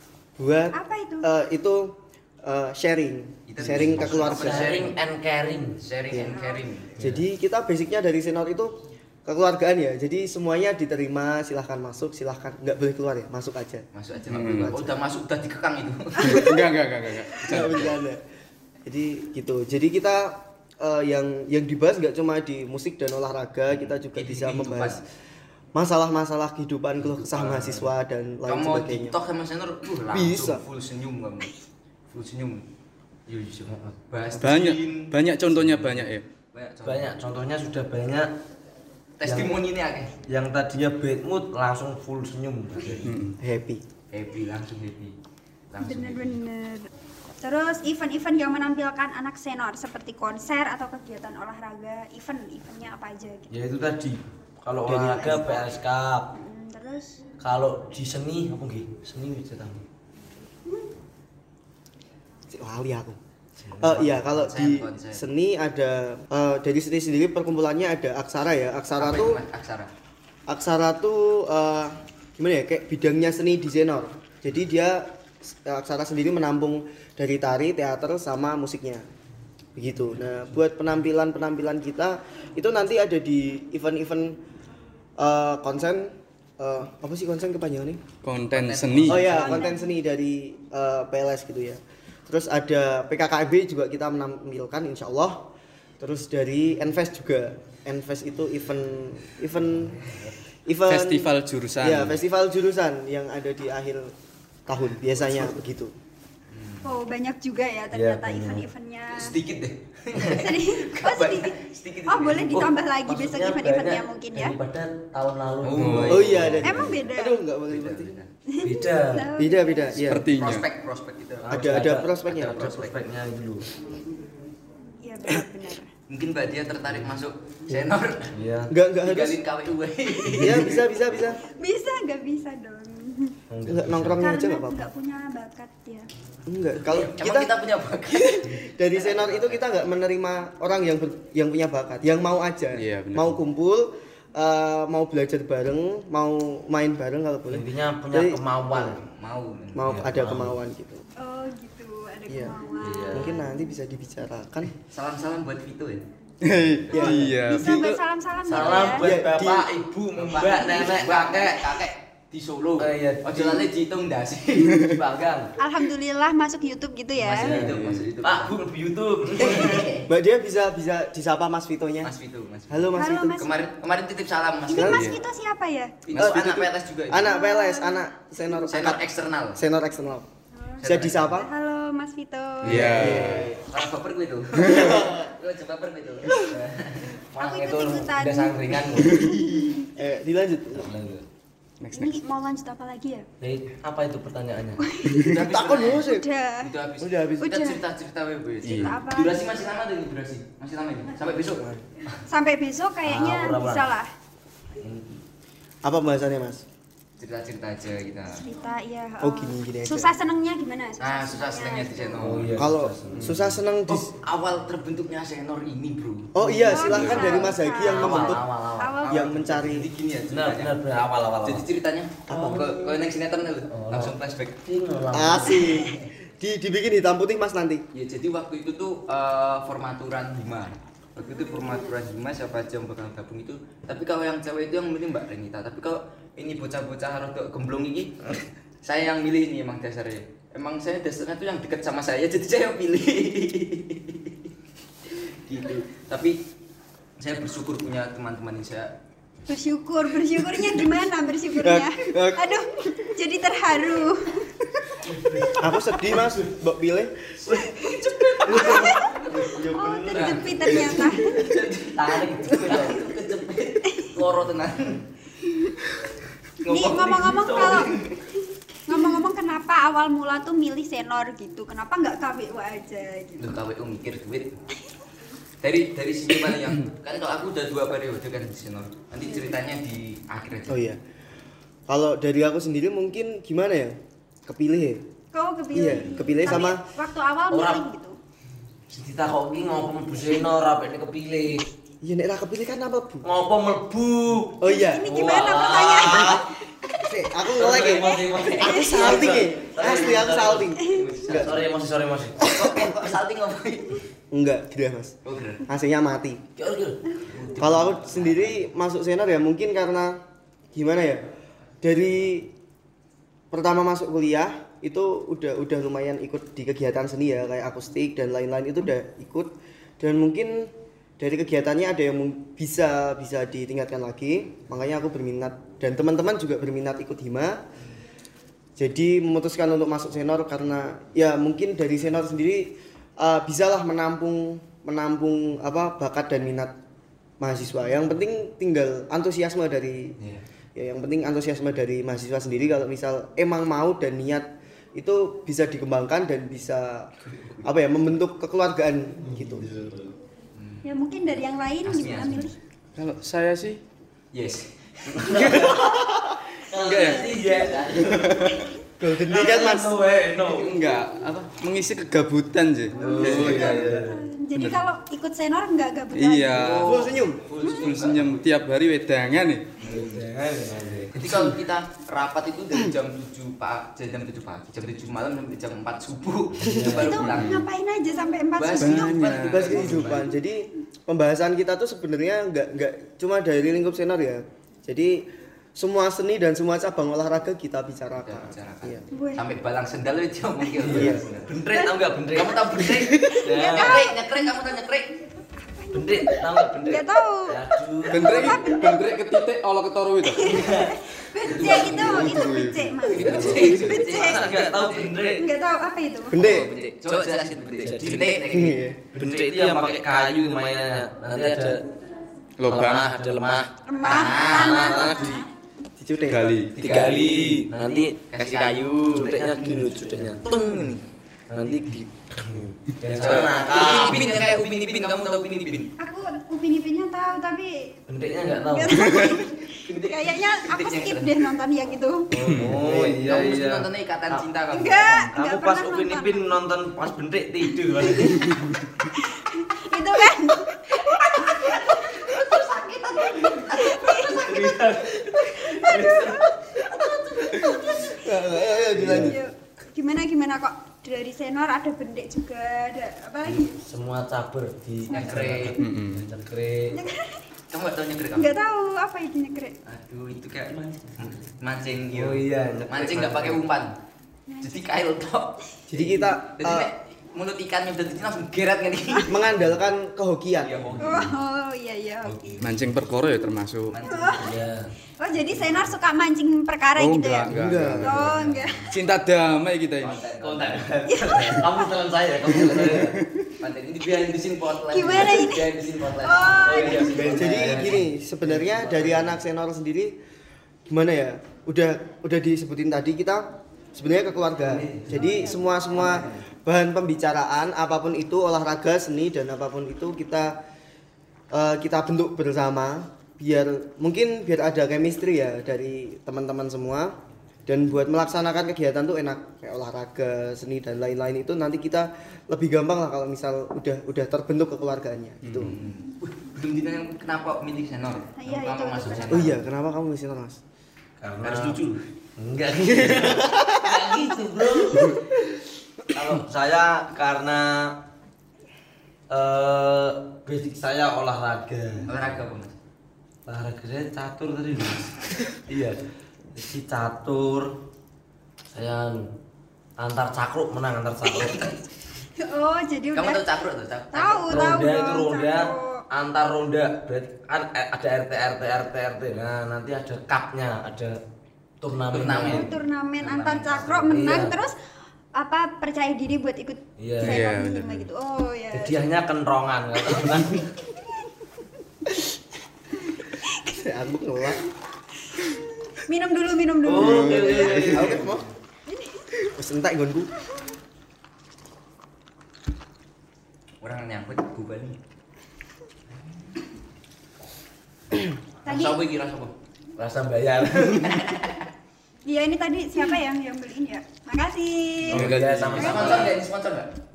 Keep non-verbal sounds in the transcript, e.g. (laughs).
Buat Apa itu? eh, itu eh, sharing. Itu sharing ke keluarga. Iya. Sharing and caring. Sharing and caring. Jadi kita basicnya dari senior itu kekeluargaan ya. Jadi semuanya diterima, silahkan masuk, silahkan nggak boleh keluar ya, masuk aja. Masuk aja nggak apa-apa. Oh, udah masuk udah dikekang itu. Enggak enggak enggak enggak. Nggak bercanda. Jadi gitu. Jadi kita eh, yang yang dibahas nggak cuma di musik dan olahraga, kita juga Ini- bisa ini membahas masalah-masalah kehidupan keluh kesah mahasiswa dan (laughs) lain kamu mau sebagainya. TikTok sama senior, uh, langsung Bisa. full senyum kamu. Full senyum. Yo yo. Bahas Banyak jin. banyak contohnya banyak ya. Banyak. contoh. Banyak contohnya sudah banyak Testimoni ini akeh. yang tadinya bad mood langsung full senyum. Happy. Happy langsung happy. Eh, Langsung. gitu. happy. Bener-bener. Terus event-event yang menampilkan anak Senor seperti konser atau kegiatan olahraga, event-eventnya apa aja gitu. Ya itu tadi. Kalau olahraga PLS Cup. Hmm, terus Kalau di seni apa nggih? Seni wis tahu. Cik, Wali aku. Eh, iya kalau di Konsep, konsep. seni ada eh, dari seni sendiri perkumpulannya ada aksara ya. Aksara Apa itu, tuh Mas? aksara. aksara tuh eh, gimana ya kayak bidangnya seni di Zenor jadi dia eh, aksara sendiri menampung dari tari teater sama musiknya begitu nah buat penampilan penampilan kita itu nanti ada di event-event eh, konsen eh, apa sih konsen kepanjangannya Konten seni. oh ya konten seni dari eh, PLS gitu ya terus ada PKKB juga kita menampilkan insya Allah terus dari Enfest juga Enfest itu event event event Festival jurusan. ya festival jurusan yang ada di akhir tahun biasanya begitu oh banyak juga ya Iya, ternyata banyak. event-eventnya. Sedikit deh. (laughs) (laughs) Sedih. Oh, sedikit. Sedikit. Oh, boleh Oh, ditambah lagi besok Maksudnya event-eventnya banyak mungkin ya. Daripada tahun lalu. Gitu. Oh, oh iya ada Emang beda? aduh nggak boleh berarti Beda. beda beda iya Sepertinya. Prospek-prospek itu. ada ada prospeknya Ada prospeknya itu loh. Iya, benar-benar. Mungkin Mbak Dia tertarik masuk senor. Iya. nggak nggak harus Tinggalin KWU. ya bisa bisa bisa Bisa nggak bisa dong? nggak nongkrongnya aja Karena nggak apa-apa nggak punya bakat ya. nggak kalau Emang kita kita, punya bakat. dari senor itu kita nggak menerima orang yang ber- yang punya bakat yang mau aja Iya, benar. mau kumpul eh, eh, mau belajar bareng, mau main bareng kalau boleh. Intinya punya Jadi, kemauan. mau mau Ya, ada paham. kemauan gitu. Oh gitu, ada Iya. kemauan. Iya. Mungkin nanti bisa dibicarakan. salam salam buat Vito ya Iya. Bisa buat salam-salam gitu Salam ya. buat Iya, bapak, Pak, ibu, mbak mbak, nenek nenek, kakek kakek di Solo Eh, iya. ojo lali dihitung dasi di Banggang. Alhamdulillah masuk YouTube gitu ya. masuk YouTube masuk YouTube Pak, Bu, lebih YouTube. Mbak dia bisa bisa disapa Mas Vitonya. Mas Vito Mas Vito. Halo Mas Halo, Vito. Mas. kemarin kemarin titip salam Mas Ini Vito Mas Iya. kita siapa ya? Mas Eh, Vito anak itu- PLS juga itu. Anak PLS, anak senior senior eksternal senior eksternal. Bisa disapa? Halo Mas Vito. Iya. Kalau baper gue (laughs) tuh. Gue coba baper gue tuh. Malang ikut itu ikutan. udah sangkringan. Bu. Eh, dilanjut. Next next. Ini mau lanjut apa lagi ya? Jadi, apa itu pertanyaannya? Takon Oh, dulu sih. Udah. Itu habis. Udah habis. Kita Udah. cerita-cerita wes. Cerita apa? Durasi masih lama tuh ini durasi. Masih lama ini. Sampai besok. Sampai besok kayaknya Ah, berapa? bisa lah. Apa bahasannya Mas? Cerita-cerita aja kita. Cerita ya. Oh, gini- gini aja. Susah senengnya gimana? Nah, susah senengnya di channel. Oh, Iya, Kalau susah seneng di Oh, awal terbentuknya senor ini, Bro. Oh iya, Oh, silahkan bisa. dari Mas Hagi yang Awal, membentuk awal, awal. Awal yang mencari Jadi gini ya Benar, ceritanya. benar, benar. Awal, awal, awal. Jadi ceritanya oh, ke, ke next sinetron dulu. Langsung flashback. Ah. asik. Di, dibikin hitam putih Mas nanti. Ya jadi waktu itu tuh eh, formaturan Hima. Waktu itu formaturan Hima siapa aja yang bakal gabung itu. Tapi kalau yang cewek itu yang milih Mbak Renita. Tapi kalau ini bocah-bocah rotok gemblong ini (laughs) saya yang milih ini emang dasarnya. Emang saya dasarnya tuh yang deket sama saya (laughs) jadi saya yang pilih. gitu. Tapi saya bersyukur punya teman-teman yang saya Bersyukur, bersyukurnya gimana bersyukurnya? Eh, eh. Aduh, jadi terharu. Aku sedih Mas, Mbok pilih. Ya, Oh, terjepit ternyata. (laughs) tarik (laughs) kejepit loro tenang. gitu. Nih ngomong-ngomong kalau ngomong-ngomong kenapa awal mula tuh milih senor gitu? Kenapa nggak KWU aja gitu? lu KWU mikir duit dari dari sini paling yang kan kalau aku udah dua periode kan di sini nanti ceritanya di akhir aja Oh iya. Kalau dari aku sendiri mungkin gimana ya? Kepilih ya? Kau kepilih. Iya, kepilih Tapi sama- waktu awal Orang. milih gitu. Cerita kok ini ngomong Bu Seno, rapi ini kepilih. Iya, nek ra kepilih kan apa, Bu? Ngomong melbu. Oh iya. Ini gimana Wah. pertanyaan? Sik, aku ngelek ya. Emosi, emosi. Aku salting ya. Asli aku salting. Enggak. Sorry emosi, sorry emosi. salting ngapain Enggak, gerah, Mas. oh bener Aslinya mati. Kior, kior. Kalau aku sendiri masuk senar ya mungkin karena gimana ya? Dari pertama masuk kuliah itu udah udah lumayan ikut di kegiatan seni ya kayak akustik dan lain-lain itu udah ikut dan mungkin dari kegiatannya ada yang mung- bisa bisa ditingkatkan lagi makanya aku berminat dan teman-teman juga berminat ikut hima jadi memutuskan untuk masuk senor karena ya mungkin dari senor sendiri eh, bisalah menampung menampung apa bakat dan minat mahasiswa yang penting tinggal antusiasme dari ya yang penting antusiasme dari mahasiswa sendiri kalau misal emang mau dan niat itu bisa dikembangkan dan bisa apa ya membentuk kekeluargaan gitu Ya mungkin dari yang lain Asli, gimana asli. milih? Kalau saya sih yes Enggak ya? Iya. golden ticket mas No way, no. enggak apa mengisi kegabutan sih. Oh. Oh, iya, Jadi kalau ikut senor nggak gabut Iya. full senyum Full senyum tiap hari wedangan nih. jadi kalau kita rapat itu dari jam 7 pak dari jam 7 pagi jam 7 malam sampai jam 4 subuh Iya. itu lagi. baru Itu pulang ngapain aja sampai empat Bahas subuh? Banyak. bebas iya, kehidupan jadi pembahasan kita tuh sebenarnya nggak nggak cuma dari lingkup senar ya jadi semua seni dan semua cabang olahraga kita bicarakan, Kita bicarakan. Iya. Weh. sampai balang sendal itu (laughs) yang mungkin Iya. Bendrek tau enggak bendrek? kamu tahu bener Nggak tahu. nyekrek nyekrek kamu tahu nyekrek Bendrek tau enggak bendrek? Nggak tahu. Aduh. Bentrek bentrek ketitik olah ketoro itu. Becek gitu, itu, itu becek mas. Becek. Masa enggak tahu bendrek? Nggak tahu apa itu. Oh, bende coba jelasin bener Jadi- jadi Iya. Bendrek itu yang pakai kayu mainannya. Nanti ada Lubang. lemah, ada lemah. Remah, tanah. Tanah di dicudek Iya, Gali. digali. Nanti kasih kayu Bentriknya gini cudeknya. Tung. Nanti di Nah, Yang Coba. nakal. Upin Ipin, kayak Upin Ipin, kamu tahu Upin Ipin? Aku upin ipinnya tahu tapi Bendriknya enggak tahu. nggak tahu. Kayaknya aku skip deh nonton ya gitu. yang itu. Oh iya kamu mesti iya. nontonnya Ikatan Cinta kamu. Enggak, Aku enggak pas pernah Upin nonton. Ipin nonton pas bendrek tidur. (laughs) Itu kan. Ayo, ayo, dilanjut. Iya. Gimana gimana kok dari senior ada bendek juga ada apa lagi? Semua caber di Nyekre. Nyekre. Kamu gak tau nyekre kamu? (laughs) Nggak tahu apa itu negrek. Aduh, itu kayak mancing Oh yo. iya, nyekre. Mancing nggak pakai umpan. Jadi kail tok. Jadi kita Jadi eh, nek mulut ikannya udah dicium langsung geret (laughs) ngene. mengandalkan kehokian. Iya, mau. Oh iya iya oke. mancing perkara ya termasuk Mancing. Iya. Oh jadi senior suka mancing perkara oh gitu ya? enggak enggak, enggak. Oh enggak. cinta damai kita ini Konten. Iya. Kamu telan saya, kamu telan saya. Konten ini behind the scene potlet. Gimana ini? Behind the scene potlet. Oh, iya, behind the Jadi scene potlet. gini, sebenarnya dari anak senior sendiri gimana ya? Udah udah disebutin tadi kita sebenarnya kekeluargaan. Jadi semua semua bahan pembicaraan apapun itu olahraga, seni dan apapun itu kita eh, kita bentuk bersama biar mungkin biar ada chemistry ya dari teman-teman semua dan buat melaksanakan kegiatan tuh enak kayak olahraga, seni dan lain-lain itu nanti kita lebih gampang lah kalau misal udah udah terbentuk kekeluargaannya gitu. Hmm. Wih, Belum ditanya kenapa milih senor? Iya, Kamu itu masuk betul. senor. Oh iya, kenapa kamu kesini mas? Karena Harus lucu. Enggak gitu. Enggak gitu, Bro. (laughs) Kalau saya karena eh basic saya olahraga. Olahraga apa mas? Olahraga saya catur tadi, Mas. (laughs) iya. Si catur saya antar cakruk menang antar cakruk. (laughs) Oh jadi Kamu udah. tahu cakruk tuh? Cak- Tahu tahu Oh, ronda itu dong, ronda tahu. antar ronda berarti an- ada RT RT RT RT nah nanti ada cupnya ada turnamen Oh, Turnamen. turnamen antar cakro menang Iya. terus apa percaya diri buat ikut Iya. senior Iya, minimal gitu. Oh ya. hadiahnya kenrongan kalau menang (laughs) Aku ngelak. Minum dulu, minum dulu. Oh, Oke, iya, oke, oke. Aku kan mau. Wes entek nggonku. Orang nyangkut bukan nih. Tadi Rasa apa iki rasa apa? rasa bayar iya ini tadi siapa yang yang beliin ya? Makasih. Oh, iya, sama-sama. Sponsor nggak ini sponsor nggak?